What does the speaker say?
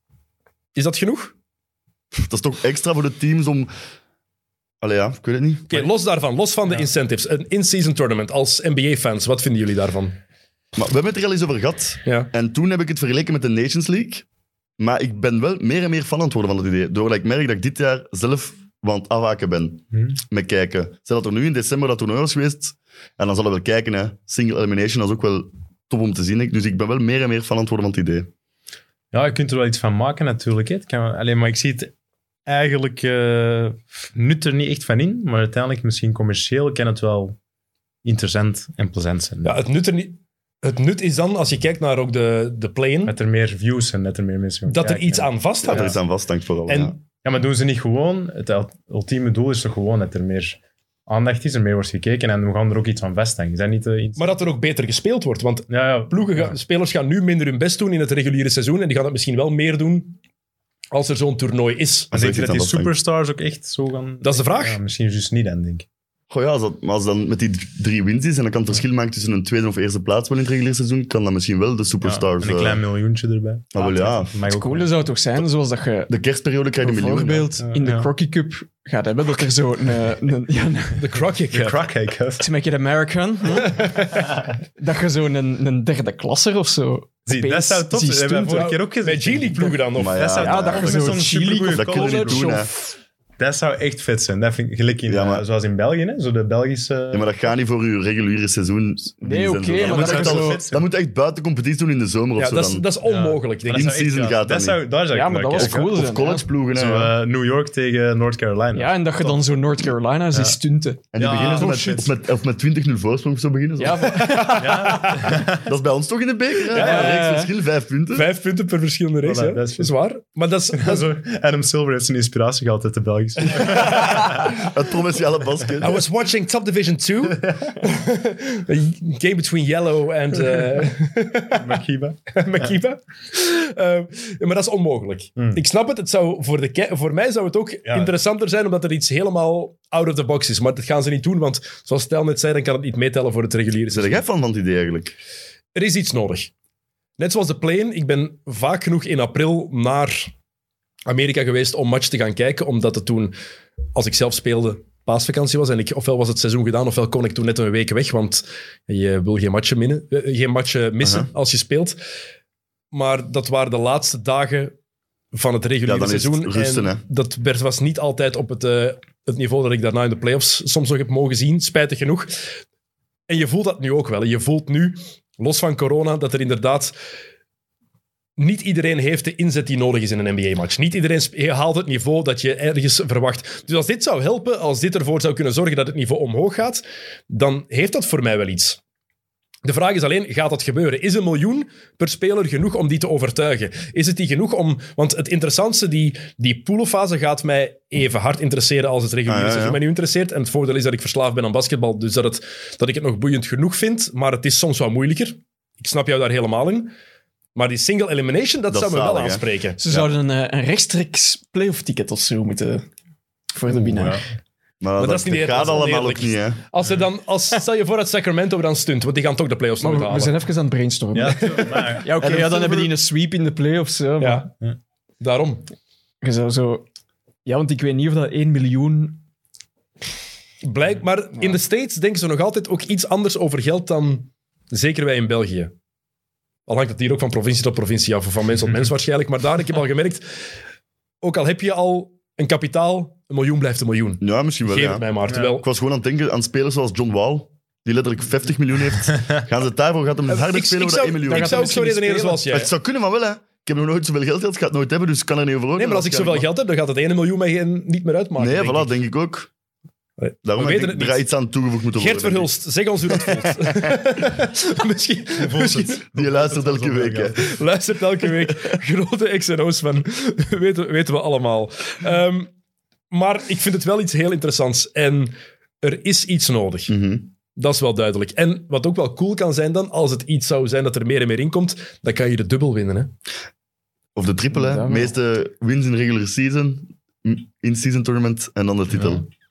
Is dat genoeg? Oké, Dat is toch extra voor de teams om... Allee ja, ik weet het niet. los daarvan, los van de incentives. Een in-season tournament als NBA-fans, wat vinden jullie daarvan? Maar we hebben het er al eens over gehad. Ja. En toen heb ik het vergeleken met de Nations League. Maar ik ben wel meer en meer fan aan het worden van dat idee. Doordat ik merk dat ik dit jaar zelf wel aan het afhaken ben. Hm. Met kijken. Stel dat er nu in december dat toernooi was geweest. En dan zullen we wel kijken. Hè. Single elimination, dat is ook wel top om te zien. denk ik. Dus ik ben wel meer en meer fan aan het worden van het idee. Ja, je kunt er wel iets van maken natuurlijk. Hè. Het kan, alleen, maar ik zie het eigenlijk eh, nut er niet echt van in. Maar uiteindelijk, misschien commercieel, kan het wel interessant en plezant zijn. Ja, het, nut er niet, het nut is dan, als je kijkt naar ook de, de play-in, Dat er meer views zijn, dat er meer mensen gaan dat er kijken. iets aan Dat vaststaat. er is aan vast hangt vooral. En- ja. Ja, maar doen ze niet gewoon... Het ul- ultieme doel is toch gewoon dat er meer aandacht is, er meer wordt gekeken en we gaan er ook iets aan vasthangen. Is dat niet eh, iets... Maar dat er ook beter gespeeld wordt. Want ja, ja. ploegen gaan- Ja. spelers gaan nu minder hun best doen in het reguliere seizoen. En die gaan het misschien wel meer doen als er zo'n toernooi is. Maar denk Als er je iets dat aan die vasthangt. superstars ook echt zo gaan... Dat is de vraag. Ja, misschien juist niet dan, denk ik. Goh ja, als dat, maar als dan met die d- drie wins is en dan kan het verschil maken tussen een tweede of eerste plaats wel in het reguliere seizoen, kan dan misschien wel de superstars... Ja, en een eh, klein miljoentje erbij. Ah, wel, ja. Dat mag Het ook coole zou toch zijn, zoals dat je de kerstperiode krijg je een miljoen. hè. bijvoorbeeld miljoen, ja. in de Ja. Crocky Cup gaat hebben, dat er zo een... een, een- ja, een- De Crockett De Cup. crack, I guess. to make it American. hè? dat je zo'n een, een derde klasser of zo... Zie, dat opeens zou tof ziet zijn. We hebben doen. vorige keer ook gezien. Bij G-League ploegen dan nog. Maar Dat zou ja, Ja, dat je Met zo'n zo'n chili... supergoeie- dat kunnen we niet college doen, hè. Dat zou echt vet zijn. Dat vind ik gelijk in, Ja, maar- eh, zoals in België, hè? zo de Belgische... Ja, maar dat gaat niet voor je reguliere seizoen. Nee, oké, dat, maar dat moet is echt zo- al- dat moet echt buiten competitie doen in de zomer of Ja, zo. dat is, dan. dat is onmogelijk, Maar denk ik. dat zou echt In-season gaaf- gaat dat dat zou, Daar zou ik Ja, maar naar dat was kijken. cool. of zijn, collegeploegen. Zo, hè. eh, New York tegen North Carolina. Ja, en dat je dan zo North Carolina ziet stunten. en die ja, beginnen zo oh, met, shit. of met, of met 20-0 voorsprong of zo beginnen. zo. Ja, van- Dat is bij ons toch in de beker. hè? Ja, ja, Een ja, ja. reeks verschil, vijf punten. Vijf punten per verschillende race, Voilà, hè. dat dat is- is, waar. Maar dat is, dat is- Zo, Adam Silver heeft zijn inspiratie gehad uit de Belgische. Het provinciale basket. I was watching Top Division 2. game between Yellow and eh, Makiba. Makiba. Eh, maar dat is onmogelijk. Ik snap het. het zou voor, de ke- voor mij zou het ook interessanter zijn omdat er iets helemaal out of the box is. Maar dat gaan ze niet doen, want zoals Stel net zei, dan kan het niet meetellen voor het reguliere Zeg seizoen. jij van van het idee eigenlijk? Er is iets nodig. Net zoals de play-in. Ik ben vaak genoeg in april naar Amerika geweest om match te gaan kijken, omdat het toen, als ik zelf speelde, paasvakantie was. En ik, ofwel was het seizoen gedaan, ofwel kon ik toen net een week weg, want je wil geen matchen, minnen, eh, geen matchen missen Aha. als je speelt. Maar dat waren de laatste dagen van het reguliere Ja, dan is het seizoen. rusten, hè. en dat werd- was niet altijd op het, eh, het niveau dat ik daarna in de playoffs soms nog heb mogen zien, spijtig genoeg. En je voelt dat nu ook wel. Je voelt nu, los van corona, dat er inderdaad niet iedereen heeft de inzet die nodig is in een NBA-match. Niet iedereen sp- haalt het niveau dat je ergens verwacht. Dus als dit zou helpen, als dit ervoor zou kunnen zorgen dat het niveau omhoog gaat, dan heeft dat voor mij wel iets. De vraag is alleen, gaat dat gebeuren? Is een miljoen per speler genoeg om die te overtuigen? Is het die genoeg om... Want het interessantste, die, die poolenfase gaat mij even hard interesseren als het reguliere Ah, ja, ja. seizoen mij nu interesseert. En het voordeel is dat ik verslaafd ben aan basketbal, dus dat, het, dat ik het nog boeiend genoeg vind. Maar het is soms wat moeilijker. Ik snap jou daar helemaal in. Maar die single elimination, dat, Dat zou me is wel zalig, hè? aanspreken. ze zouden een, eh, een rechtstreeks playoff ticket of zo moeten... Voor de winnaar. Maar, dat, dat is niet eerlijk, gaat dat is allemaal ook oneerlijk. niet, hè? Als er dan, als, stel je voor dat Sacramento dan stunt, want die gaan toch de playoffs Maar nooit we, we halen. zijn even aan het brainstormen. Ja, Ja, maar, Adam oké, ja, dan Silver- hebben die een sweep in de playoffs. Ja, maar Ja, daarom. Je zou zo Ja, want ik weet niet of dat 1 miljoen... Blijk, maar in de States denken ze nog altijd ook iets anders over geld dan zeker wij in België. Al hangt het hier ook van provincie tot provincie af, of van mens tot mens waarschijnlijk. Maar daar, ik heb al gemerkt, ook al heb je al een kapitaal, een miljoen blijft een miljoen. Ja, misschien wel. Geef Ja. het mij maar. Terwijl, Ik was gewoon aan het denken aan spelers zoals John Wall, die letterlijk 50 miljoen heeft. Gaan ze daarvoor gaat hem harder ik, spelen ik voor dat 1 zou, ik miljoen. gaat hij zou ook zo misschien redeneren spelen. zoals Maar jij. Het zou kunnen, maar wel hè. Ik heb nog nooit zoveel geld gehad, ik ga het nooit hebben, dus ik kan er niet over Nee, oordelen, maar als ik zoveel waarschijnlijk. geld heb, dan gaat het ene miljoen mij geen- niet meer uitmaken. Nee, denk voilà, ik. denk ik ook. Nee, Daarom we heb weten ik het er niet. iets aan toegevoegd moeten Gert worden. denk ik. Verhulst, zeg ons hoe dat voelt. misschien, misschien Die luistert elke Zoveel week. hè. geld. luistert elke week grote XNO's van, weten, weten we allemaal. Ehm, maar ik vind het wel iets heel interessants. En er is iets nodig. Mhm. Dat is wel duidelijk. En wat ook wel cool kan zijn dan, als het iets zou zijn dat er meer en meer inkomt, dan kan je de dubbel winnen. Hè? Of de triple, hè. Ja, maar- Meeste wins in regular season, in-season tournament en dan de titel. Ja.